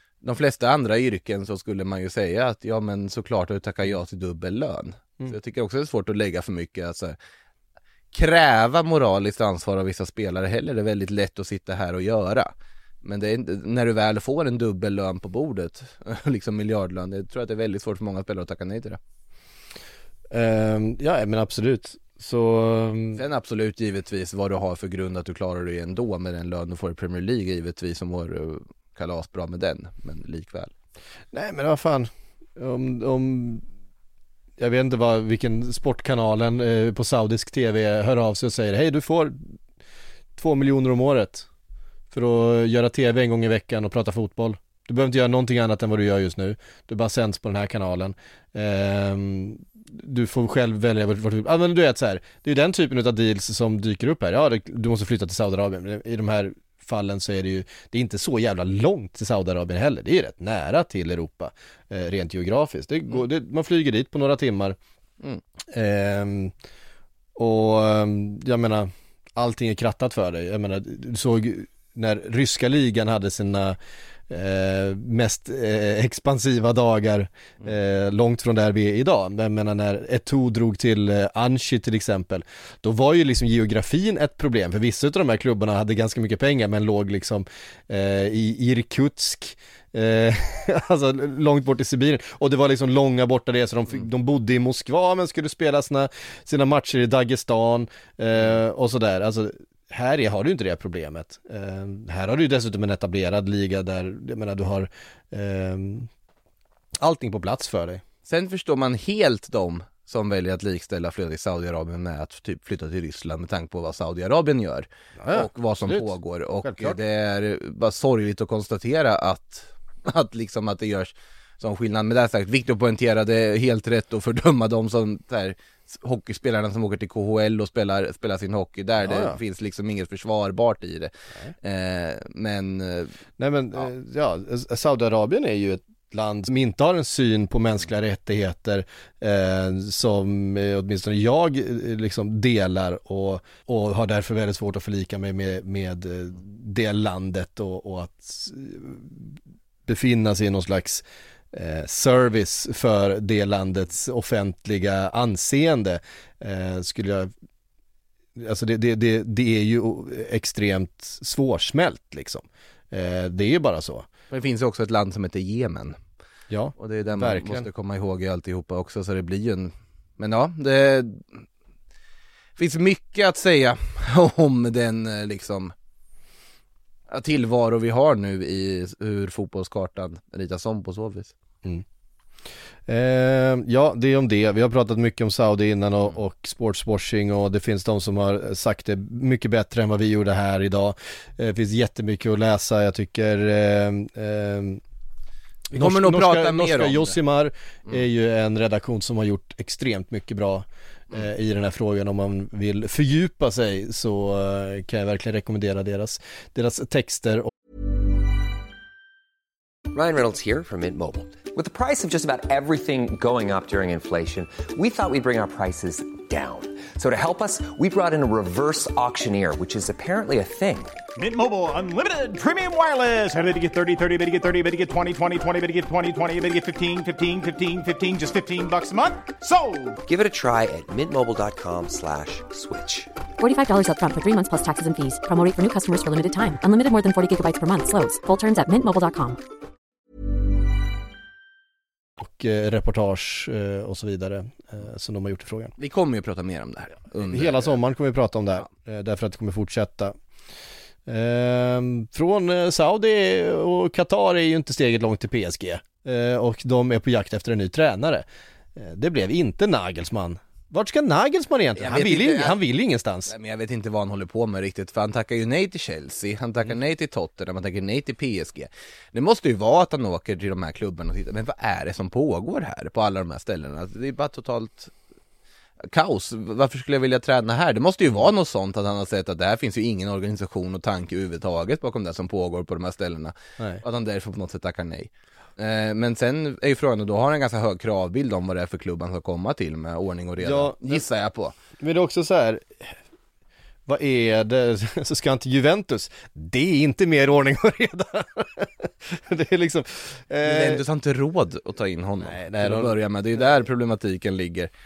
de flesta andra yrken så skulle man ju säga att ja men såklart att du tackar ja till dubbel lön. Mm. Så jag tycker också det är svårt att lägga för mycket, alltså, kräva moraliskt ansvar av vissa spelare heller, det är väldigt lätt att sitta här och göra. Men det är inte, när du väl får en dubbel lön på bordet, liksom miljardlön, det tror jag att det är väldigt svårt för många spelare att tacka nej till det. Ehm, ja, men absolut. Så, ehm, Sen absolut givetvis vad du har för grund att du klarar dig ändå med den lön du får i Premier League givetvis som mår eh, kalasbra med den, men likväl. Nej men vad fan, om, om jag vet inte vad, vilken sportkanalen eh, på saudisk tv hör av sig och säger hej du får två miljoner om året för att göra tv en gång i veckan och prata fotboll. Du behöver inte göra någonting annat än vad du gör just nu. Du bara sänds på den här kanalen. Eh, du får själv välja vart du, ja men du vet så här, det är ju den typen av deals som dyker upp här. Ja, du måste flytta till Saudiarabien. I de här fallen så är det ju, det är inte så jävla långt till Saudiarabien heller. Det är ju rätt nära till Europa, eh, rent geografiskt. Det går, det, man flyger dit på några timmar. Mm. Ehm, och ehm, jag menar, allting är krattat för dig. Jag menar, du såg när ryska ligan hade sina eh, mest eh, expansiva dagar eh, långt från där vi är idag. Men jag menar när Eto'o drog till eh, Anchi till exempel, då var ju liksom geografin ett problem, för vissa av de här klubbarna hade ganska mycket pengar men låg liksom eh, i Irkutsk, eh, alltså långt bort i Sibirien. Och det var liksom långa bortaresor, de, fick, de bodde i Moskva men skulle spela sina, sina matcher i Dagestan eh, och sådär, alltså här är, har du inte det problemet. Eh, här har du dessutom en etablerad liga där, jag menar du har eh, allting på plats för dig. Sen förstår man helt de som väljer att likställa flytta till Saudiarabien med att typ flytta till Ryssland med tanke på vad Saudiarabien gör Ja, och vad som absolut. pågår och Självklart. det är bara sorgligt att konstatera att, att liksom att det görs som skillnad. Men det sagt, Viktor poängterade helt rätt att fördöma de som här, hockeyspelarna som åker till KHL och spelar, spelar sin hockey där. Ja, det ja. finns liksom inget försvarbart i det. Eh, men eh, Nej men Ja. ja, ja Saudiarabien är ju ett land som inte har en syn på mänskliga rättigheter eh, som eh, åtminstone jag eh, liksom delar och, och har därför väldigt svårt att förlika mig med, med eh, det landet och, och att eh, befinna sig i någon slags eh, service för det landets offentliga anseende eh, skulle jag Alltså det, det, det, det är ju extremt svårsmält liksom. Eh, det är ju bara så. det finns ju också ett land som heter Jemen. Ja. Och det är det man Verkligen. måste komma ihåg i alltihopa också, så det blir ju en Men ja, det finns mycket att säga om den eh, liksom tillvaro vi har nu i hur fotbollskartan ritas om på så vis. Eh, ja, det är om det. Vi har pratat mycket om Saudi innan och, och sportswashing och det finns de som har sagt det mycket bättre än vad vi gjorde här idag. Eh, det finns jättemycket att läsa. Jag tycker eh, eh, Vi kommer nog norska, prata mer norska om det. Mm. Josimar är ju en redaktion som har gjort extremt mycket bra Mm. eh, i den här frågan. Om man vill fördjupa sig så eh, kan jag verkligen rekommendera deras, deras texter Ryan Reynolds here from Mint Mobile. With the price of just about everything going up during inflation, we thought we'd bring our prices down. So to help us, we brought in a reverse auctioneer, which is apparently a thing. Mint Mobile unlimited premium wireless. Ready to get 30, 30, bit to get 30, bit to get 20, 20, 20, bit to get 20, 20, bit to get 15, 15, 15, 15 just 15 bucks a month. So, Give it a try at mintmobile.com slash switch. $45 upfront for three months plus taxes and fees. Promo rate for new customers for limited time. Unlimited more than 40 gigabytes per month. Slows. Full terms at mintmobile.com. och eh, reportage eh, och så vidare eh, som de har gjort i frågan. Vi kommer ju prata mer om det här. under- Hela sommaren kommer vi prata om det här, eh, därför att det kommer fortsätta. Ehm, från Saudi och Qatar är ju inte steget långt till PSG och de är på jakt efter en ny tränare. Det blev inte Nagelsmann. Vart ska Nagelsmann egentligen? Han vill, inte, ju, han vill ingenstans. Nej, men jag vet inte vad han håller på med riktigt, för han tackar ju nej till Chelsea, han tackar nej till Tottenham, han tackar nej till PSG. Det måste ju vara att han åker till de här klubbarna och tittar, men vad är det som pågår här på alla de här ställena? Alltså, Det är bara totalt kaos. Varför skulle jag vilja träna här? Det måste ju vara något sånt att han har sett att det här finns ju ingen organisation och tanke överhuvudtaget bakom det som pågår på de här ställena. Nej. Att han därför på något sätt tackar nej. Eh, Men sen är ju frågan, och då har han en ganska hög kravbild om vad det är för klubb han ska komma till med ordning och reda, Ja, gissar jag på. Men det är också så här, vad är det, så ska han till Juventus? Det är inte mer ordning och reda. det är liksom... eh, Juventus har inte råd att ta in honom Nej, nej, de- börja med, det är ju där problematiken ligger